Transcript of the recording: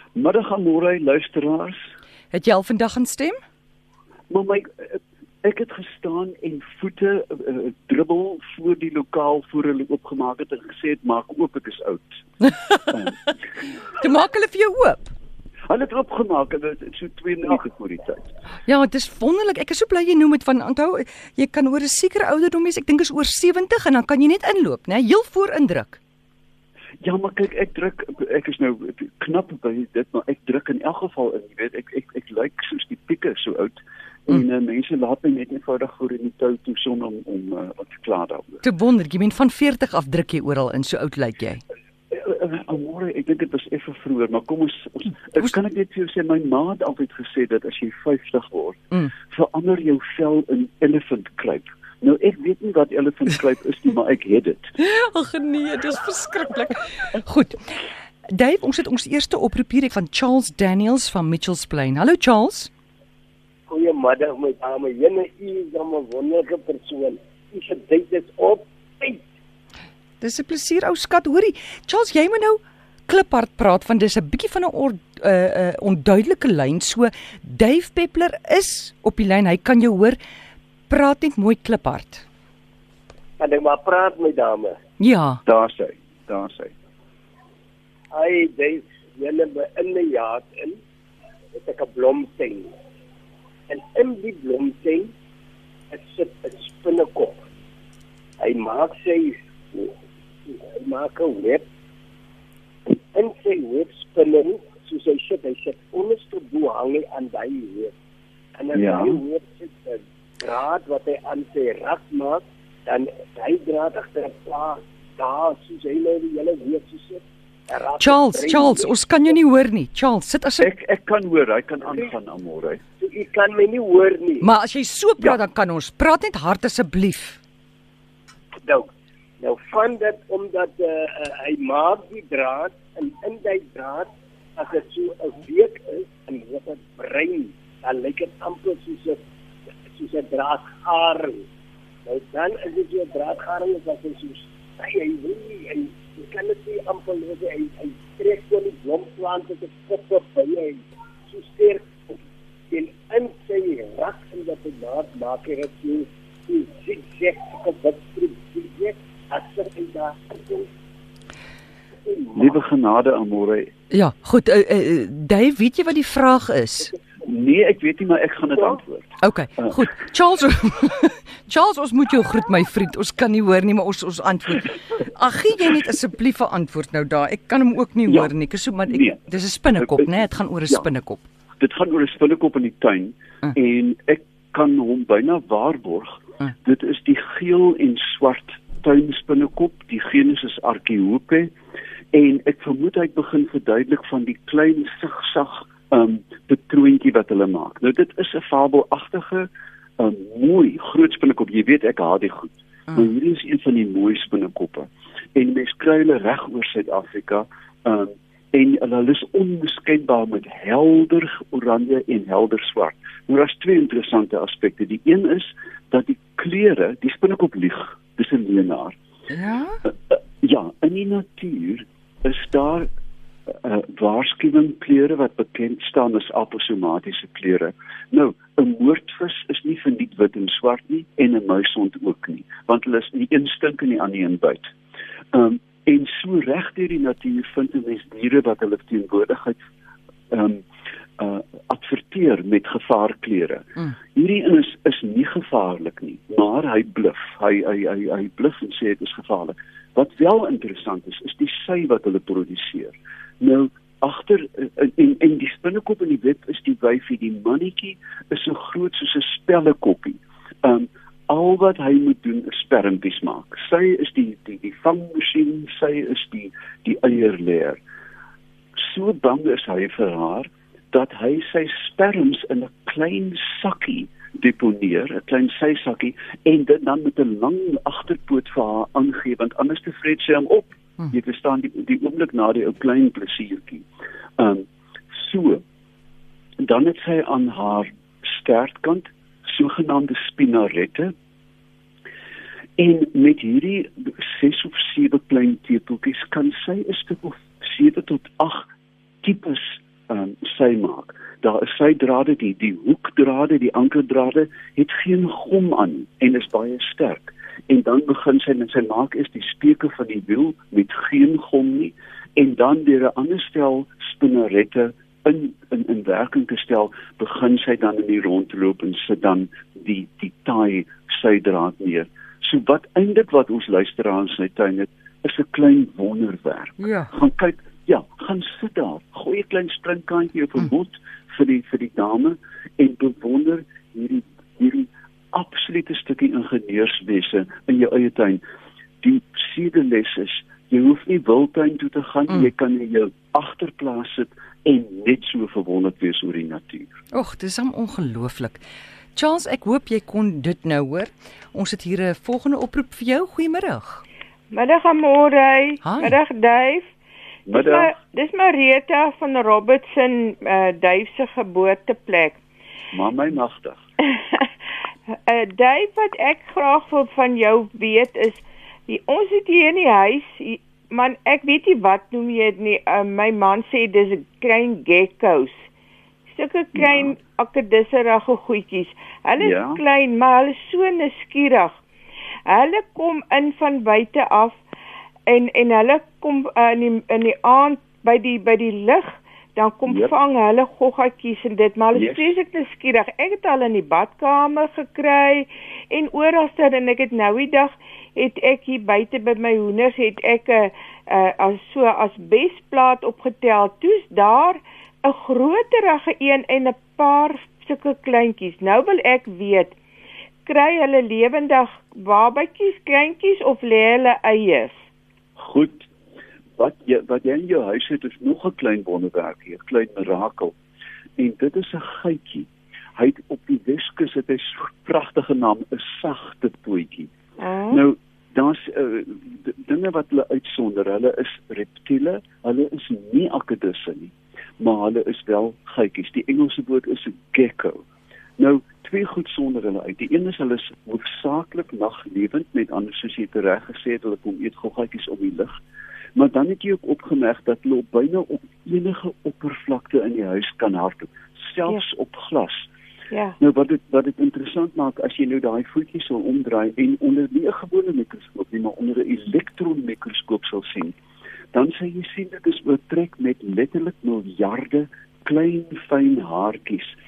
Middag aan môre luisteraars. Het jy al vandag gaan stem? Maar my ek het gestaan en voete uh, dribbel voor die lokaal voor hulle oopgemaak het en gesê het maak oop ek is oud. Toe maak hulle vir jou oop. Hulle het oopgemaak en dit so 2 minute voor die tyd. Ja, dit is wonderlik. Ek is so bly jy noem dit van onthou jy kan oor 'n sekere ouderdom wees. Ek dink is oor 70 en dan kan jy net inloop, né? Heel voor indruk. Ja, maar kyk, ek druk ek is nou knap by dit, maar ek druk in elk geval in, jy weet, ek ek ek lyk soos die pieke so oud. Mm. En uh, mense laat my net eenvoudig voor in die tou toe sonder om om uh, wat te kla daaroor. Te wonder, jy meen van 40 af druk jy oral in, so oud lyk jy. Amore, ek dink dit was effe vroeër, maar kom ons, ons ek kan ek net vir jou sê my ma het altyd gesê dat as jy 50 word, mm. verander jou vel in elephant kruip. Nou ek weet nie wat elephant kruip is nie, maar ek het dit. Ag nee, dit is verskriklik. Goed. Dave, ons het ons eerste oproep hier van Charles Daniels van Mitchells Plain. Hallo Charles. Goeiemiddag my dame. Jene u is 'n wonderlike persoon. U se tyd is op. Dis 'n plesier ou skat. Hoorie, Charles, jy moet nou kliphard praat van dis 'n bietjie van 'n or, uh, uh, onduidelike lyn. So Dave Peppler is op die lyn. Hy kan jou hoor. Praat net mooi kliphard. Kan ek maar praat my dame? Ja. Daar sê. Daar sê. Hy dis julle in die jaar in. Dit is 'n blomtuin. En in die blomtuin is sit 'n spinnekop. Hy maak sy hy maak 'n web. En sy web spinning soos hy sê hy sê onderste bo hang hy aan daai web. En dan ja. hy web sit draad wat hy aan sy rak maak, dan hy draad agter 'n plaas daar soos hy nou die hele web so sit. Charles, Charles, ons kan jou nie hoor nie. Charles, sit as ek ek kan hoor, hy kan aangaan amore. Jy kan my nie hoor nie. Maar as jy so praat ja. dan kan ons. Praat net hard asseblief. Nou, nou van dit omdat uh, uh, hy maak die draad en in die draad as dit so 'n week is en dit brein, dan lyk dit amper soos 'n soos 'n draadharing. Nou dan is dit 'n draadharing wat so hy hy hy jy kan dit nie amper lees hy hy trek so die blomplante te kop op by hy so sterk in in sy rak en dat hy daar maak hy het so so zigzag op wat stroop zigzag as hy daar Liewe genade amore. Ja, goed, uh, uh, Dave, weet jy wat die vraag is? Nee, ek weet nie, maar ek gaan dit antwoord. OK, uh. goed. Charles Charles, ons moet jou groet my vriend. Ons kan nie hoor nie, maar ons ons antwoord. Ag, gee jy net asseblief 'n antwoord nou daar. Ek kan hom ook nie ja. hoor nie. Ek so maar ek, nee. dis 'n spinnekop, né? Nee? Dit gaan oor 'n ja. spinnekop. Dit gaan oor 'n spinnekop in die tuin uh. en ek kan hom byna waarborg. Uh. Dit is die geel en swart tuinspinnekop, die genus is Archaeope en ek vermoed hy begin verduidelik van die klein sigsag um patroontjie wat hulle maak. Nou dit is 'n fabelagtige um, mooi groot spinnekop. Jy weet ek haat dit goed. Mm. Maar hierdie is een van die mooi spinnekoppe. En mens kry hulle reg oor Suid-Afrika. Um en hulle is onmiskenbaar met helder oranje en helder swart. Nou daar's twee interessante aspekte. Die een is dat die kleure, die spinnekop lieg. Dis 'n leenaar. Ja? Uh, uh, ja, in die natuur is daar uh, waarskuwing kleure wat bekend staan as aposomatiese kleure. Nou, 'n moordvis is nie verniet wit en swart nie en 'n muisond ook nie, want hulle is nie een stink en die ander een byt. Um en so reg deur die natuur vind 'n mens diere wat hulle teenwoordigheid um uh adverteer met gevaarkleure. Mm. Hierdie een is is nie gevaarlik nie, maar hy bluf. Hy hy hy hy bluf en sê dit is gevaarlik. Wat wel interessant is, is die sy wat hulle produseer. Nou agter en en die spinnekop in die web is die wyfie, die mannetjie is so groot soos 'n spellekoppie. Um al wat hy moet doen is spermpies maak. Sy is die die die vangmasjien, sy is die die eierleer. So bang is hy vir haar dat hy sy sperms in 'n klein sakkie deponeer, 'n klein sysakkie en dit dan met 'n lang agterpoot vir haar aangee want anders te vreet sy hom op. Hm. Jy verstaan die die oomblik na die ou klein plesiertjie. Um so dan het sy aan haar stertkant sogenaamde spinarette En met hierdie 6 of 7 klein tepeltjies kan sy 'n stuk of 7 tot 8 tipes um, sy maak. Daar is sy drade, die die hoekdrade, die ankerdrade het geen gom aan en is baie sterk. En dan begin sy met sy maak is die speke van die wiel met geen gom nie en dan deur 'n ander stel spinnerette in in in werking te stel, begin sy dan in die rondloop en sit dan die die taai sydraad neer. So wat eintlik wat ons luisteraars in sy tuin het, is 'n klein wonderwerk. Ja. Gaan kyk, ja, gaan sit daar. Gooi 'n klein springkantjie op 'n Hm. bot vir die vir die dame en bewonder hierdie hierdie absolute stukkie ingenieurswese in jou eie tuin. Die vierde les is jy hoef nie wildtuin toe te gaan, Mm. jy kan in jou agterplaas sit en net so verwonderd wees oor die natuur. Och, dis hom ongelooflik. Charles, ek hoop jy kon dit nou hoor. Ons het hier 'n volgende oproep vir jou. Goeiemôre. Middag Amore. Hi. Middag Dave. Dis Middag. maar dis Marita van Robertson, uh Dave se geboorteplek. Maar my magtig. uh Dave wat ek graag wil van jou weet is die, ons het hier in die huis hier, man ek weet nie wat noem jy dit nie. Uh, my man sê dis 'n klein geckos. Sulke klein ja. akkedisserige goedjies. Hulle Ja. is klein, maar hulle is so nuuskierig. Hulle kom in van buite af en en hulle kom uh, in die, in die aand by die by die lig dan kom Yep. vang hulle goggatjies en dit maar hulle is Yes. vreeslik nuuskierig. Ek het al in die badkamer gekry en oralster en ek het nou die dag het ek hier buite by my hoenders het ek 'n uh, uh, as so as besplaat opgetel. Toe's daar 'n groterige een en 'n paar sulke kleintjies. Nou wil ek weet kry hulle lewendig babatjies, kleintjies of lê hulle eiers? Goed. Wat jy wat jy in jou huis het is nog 'n klein wonderwerk hier, 'n klein mirakel. En dit is 'n geitjie. Hy het op die Weskus het hy so 'n pragtige naam, 'n sagte pootjie. Ah, Nou daar's uh, dinge wat hulle uitsonder. Hulle is reptiele, hulle is nie akkedisse nie, maar hulle is wel geitjies. Die Engelse woord is 'n gecko. Nou twee goed sonder hulle uit. Die een is hulle is hoofsaaklik naglewend, met ander soos jy reg gesê het, hulle kom eet goggatjies op die lug. Maar dan het jy ook opgemerk dat hulle op byna op enige oppervlakte in die huis kan hardloop, selfs ja. op glas. ja. Nou wat dit wat dit interessant maak as jy nou daai voetjies sal omdraai en onder nie 'n gewone mikroskoop nie, maar onder 'n elektronmikroskoop sal sien, dan sal jy sien dit is oortrek met letterlik miljarde klein fyn haartjies.